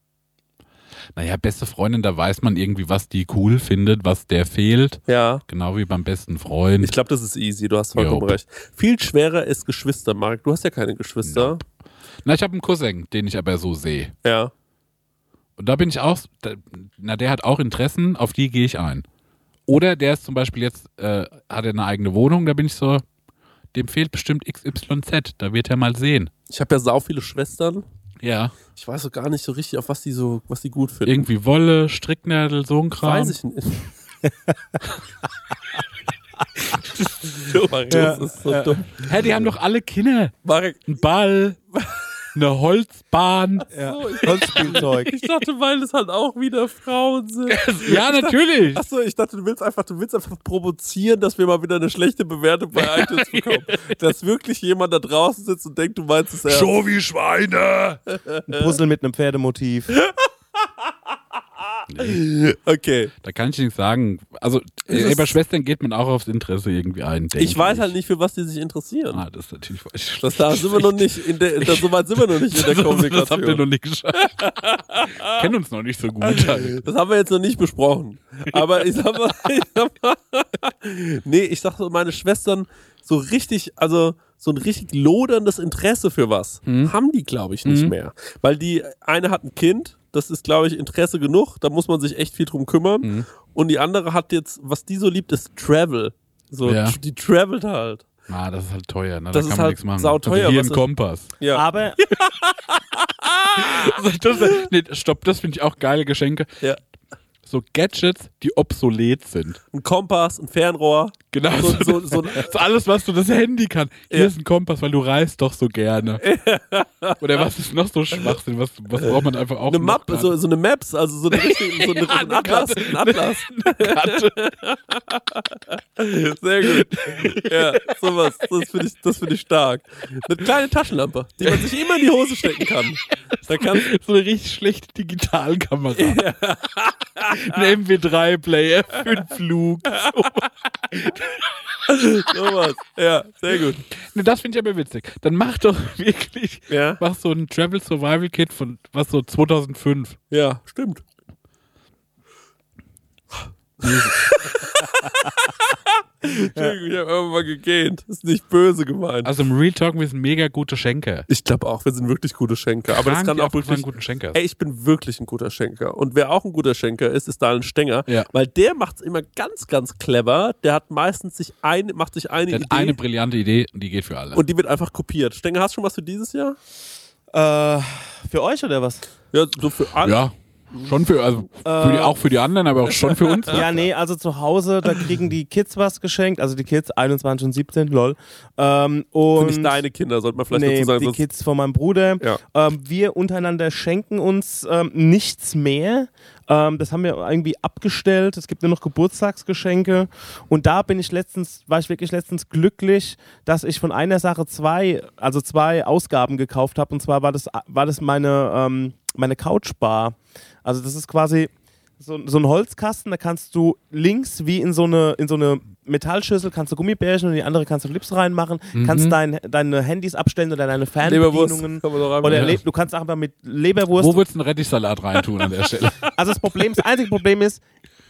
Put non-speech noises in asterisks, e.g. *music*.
Naja, beste Freundin, da weiß man irgendwie, was die cool findet, was der fehlt. Ja. Genau wie beim besten Ich Freund. glaube, das ist easy, du hast vollkommen Jo. recht. Viel schwerer ist Geschwister, Marc. Du hast ja keine Geschwister. Na, ich habe einen Cousin, den ich aber so sehe. Ja. Und da bin ich auch, da, na, der hat auch Interessen, auf die gehe ich ein. Oder der ist zum Beispiel jetzt, äh, hat er eine eigene Wohnung, da bin ich so, dem fehlt bestimmt XYZ, da wird er mal sehen. Ich habe ja sau viele Schwestern. Ja. Ich weiß so gar nicht so richtig, auf was die so, was die gut finden. Irgendwie Wolle, Stricknadel, so ein Kram. Weiß ich nicht. *laughs* Marek, das ist so dumm. Hä, die haben doch alle Kinder. Marek, Ein Ball, eine Holzbahn. ja. *laughs* Holzspielzeug. ich dachte, weil das halt auch wieder Frauen sind. *laughs* Ja, natürlich. Achso, ich dachte, du willst einfach, du willst einfach provozieren, dass wir mal wieder eine schlechte Bewertung *laughs* bei iTunes bekommen. dass wirklich jemand da draußen sitzt und denkt, du meinst es ernst. So wie Schweine. Ein Puzzle mit einem Pferdemotiv. Okay. Da kann ich nichts sagen. Also, äh, ist- bei Schwestern geht man auch aufs Interesse irgendwie ein. denke Ich weiß halt nicht, für was die sich interessieren. Ah, das ist natürlich falsch. Das da sind wir noch nicht in der, da, *laughs* so weit sind wir noch nicht in der Das habt ihr noch Kommunikation. nicht geschafft. *laughs* Kennen uns noch nicht so gut. Das haben wir jetzt noch nicht besprochen. Aber *laughs* ich sag mal, ich sag mal nee, ich sag so, meine Schwestern so richtig, also so ein richtig loderndes Interesse für was Mhm. haben die, glaube ich, nicht Mhm. mehr. Weil die eine hat ein Kind, das ist, glaube ich, Interesse genug, da muss man sich echt viel drum kümmern. Mhm. Und die andere hat jetzt, was die so liebt, ist Travel. So, Ja. die travelt halt. Ah, das ist halt teuer, ne? Das da ist kann man halt nichts machen. sauteuer, Also hier was ein ist- *laughs* Kompass. Ja. Aber Das, nee, stopp, das finde ich auch geile Geschenke. Ja. So Gadgets, die obsolet sind. ein Kompass, ein Fernrohr. Genau. So, so, so, *laughs* so, alles, was du das Handy kann. Hier Ja. ist ein Kompass, weil du reist doch so gerne. Oder was ist noch so Schwachsinn? Was, was braucht man einfach auch? eine noch Mappe, gerade? so, so eine Maps, also so, eine richtige, *laughs* so, eine, so Ja, ein Atlas. Karte. Ein *laughs* Atlas. Eine Karte. Sehr gut. Ja, sowas. Das finde ich, das find ich stark. Eine kleine Taschenlampe, die man sich immer in die Hose stecken kann. Da *laughs* kann so eine richtig schlechte Digitalkamera. Ein MP3-Player für den Flug. sowas. Ja, sehr gut. Ne, das finde ich aber witzig. Dann mach doch *laughs* wirklich, Ja. mach so ein Travel Survival Kit von, was so 2005. Ja, *laughs* stimmt. Entschuldigung, ich habe irgendwann gegähnt. Ist nicht böse gemeint. Also im Real Talk, wir sind mega gute Schenker. ich glaube auch, wir sind wirklich gute Schenker. Aber das Krank, kann wie auch oft man einen wirklich guten Schenker. ist. Ey, ich bin wirklich ein guter Schenker. Und wer auch ein guter Schenker ist, ist Dahlen Stenger. Ja. Weil der macht's immer ganz, ganz clever. Der hat meistens sich eine, macht sich eine Der Idee hat eine brillante Idee und die geht für alle. und die wird einfach kopiert. Stenger, hast du schon was für dieses Jahr? äh, für euch oder was? Ja, so für alle. ja, schon für, also für Äh, die, auch für die anderen, aber auch schon für *laughs* uns. Ja, nee, also zu Hause, da kriegen die Kids was geschenkt, also die Kids 21 und 17, lol. Ähm, und Nicht deine Kinder, sollte man vielleicht nee, dazu sagen. die sonst- Kids von meinem Bruder. Ja. Ähm, wir untereinander schenken uns ähm, nichts mehr. Ähm, das haben wir irgendwie abgestellt. Es gibt nur noch Geburtstagsgeschenke. Und da bin ich letztens, war ich wirklich letztens glücklich, dass ich von einer Sache zwei, also zwei Ausgaben gekauft habe. Und zwar war das, war das meine, ähm, meine Couchbar. Also das ist quasi so, so ein Holzkasten, da kannst du links wie in so eine, in so eine Metallschüssel kannst du Gummibärchen und in die andere kannst du Clips reinmachen, kannst dein, deine Handys abstellen oder deine Leberwurst. Fernbedienungen. Kann man doch Oder reinmachen. Le du kannst auch mal mit Leberwurst. Wo würdest du einen Rettichsalat reintun an der *laughs* Stelle? also das Problem, das einzige Problem ist,